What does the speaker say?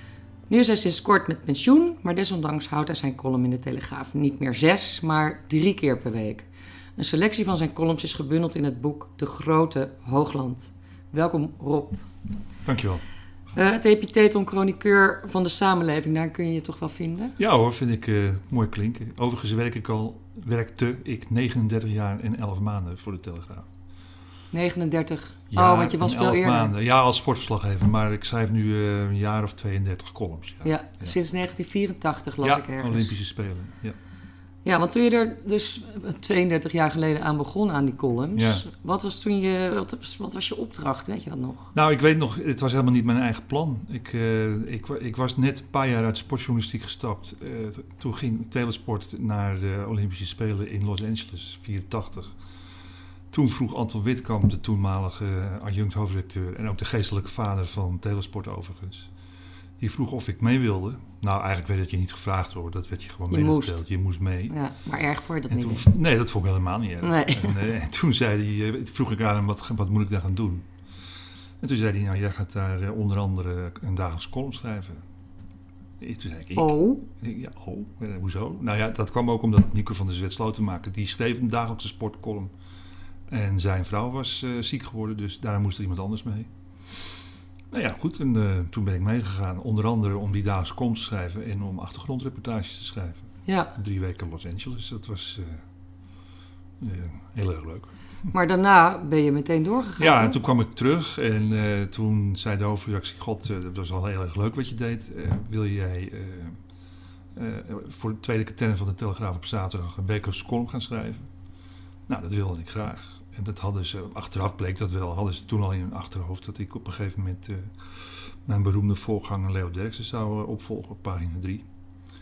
Nu is hij sinds kort met pensioen, maar desondanks houdt hij zijn column in de Telegraaf niet meer zes, maar drie keer per week. Een selectie van zijn columns is gebundeld in het boek De Grote Hoogland. Welkom Rob. Dankjewel. Uh, het epiteton chroniqueur van de samenleving, daar kun je je toch wel vinden? Ja hoor, vind ik uh, mooi klinken. Overigens werk ik al, werkte ik 39 jaar en 11 maanden voor de Telegraaf. 39? Ja, oh, want je was veel eerder. maanden. Ja, als sportverslaggever, maar ik schrijf nu uh, een jaar of 32 columns. Ja, ja, ja. sinds 1984 las ik ergens. Olympische Spelen, ja. Ja, want toen je er dus 32 jaar geleden aan begon aan die columns, Ja. wat was toen je, wat, was- wat was je opdracht, weet je dat nog? Nou, ik weet nog, het was helemaal niet mijn eigen plan. Ik, eh, ik, ik was net een paar jaar uit sportjournalistiek gestapt. Eh, toen ging Telesport naar de Olympische Spelen in Los Angeles, 84. Toen vroeg Anton Witkamp, de toenmalige adjunct hoofdredacteur... en ook de geestelijke vader van Telesport overigens... die vroeg of ik mee wilde. Nou, eigenlijk werd het je niet gevraagd hoor. Dat werd je gewoon Je. Je moest mee. Ja, maar erg voor je dat En niet. toen, nee, dat vond ik helemaal niet erg. Nee. En, eh, en toen zei hij, eh, vroeg ik aan hem, wat, wat moet ik daar gaan doen? En toen zei hij, nou, jij gaat daar eh, onder andere een dagelijks column schrijven. Toen zei ik, ik? Oh, Ja, oh, hoezo? Nou ja, dat kwam ook omdat Nico van der Zwet Slotenmaker, die schreef een dagelijkse sportcolumn. En zijn vrouw was ziek geworden, dus daar moest er iemand anders mee. Nou ja, goed, en eh, toen ben ik meegegaan. Onder andere om die dagelijkse column te schrijven en om achtergrondreportages te schrijven ja. drie weken Los Angeles. Dat was eh, eh, heel erg leuk. Maar daarna ben je meteen doorgegaan. Ja, en toen kwam ik terug en toen zei de hoofdredactie... God, dat was al heel erg leuk wat je deed. Wil jij voor de tweede katern van de Telegraaf op zaterdag... een wekelijkse column gaan schrijven? Nou, dat wilde ik graag. En dat hadden ze, achteraf bleek dat wel, hadden ze toen al in hun achterhoofd... dat ik op een gegeven moment eh, mijn beroemde voorganger Leo Derksen zou eh, opvolgen op pagina 3.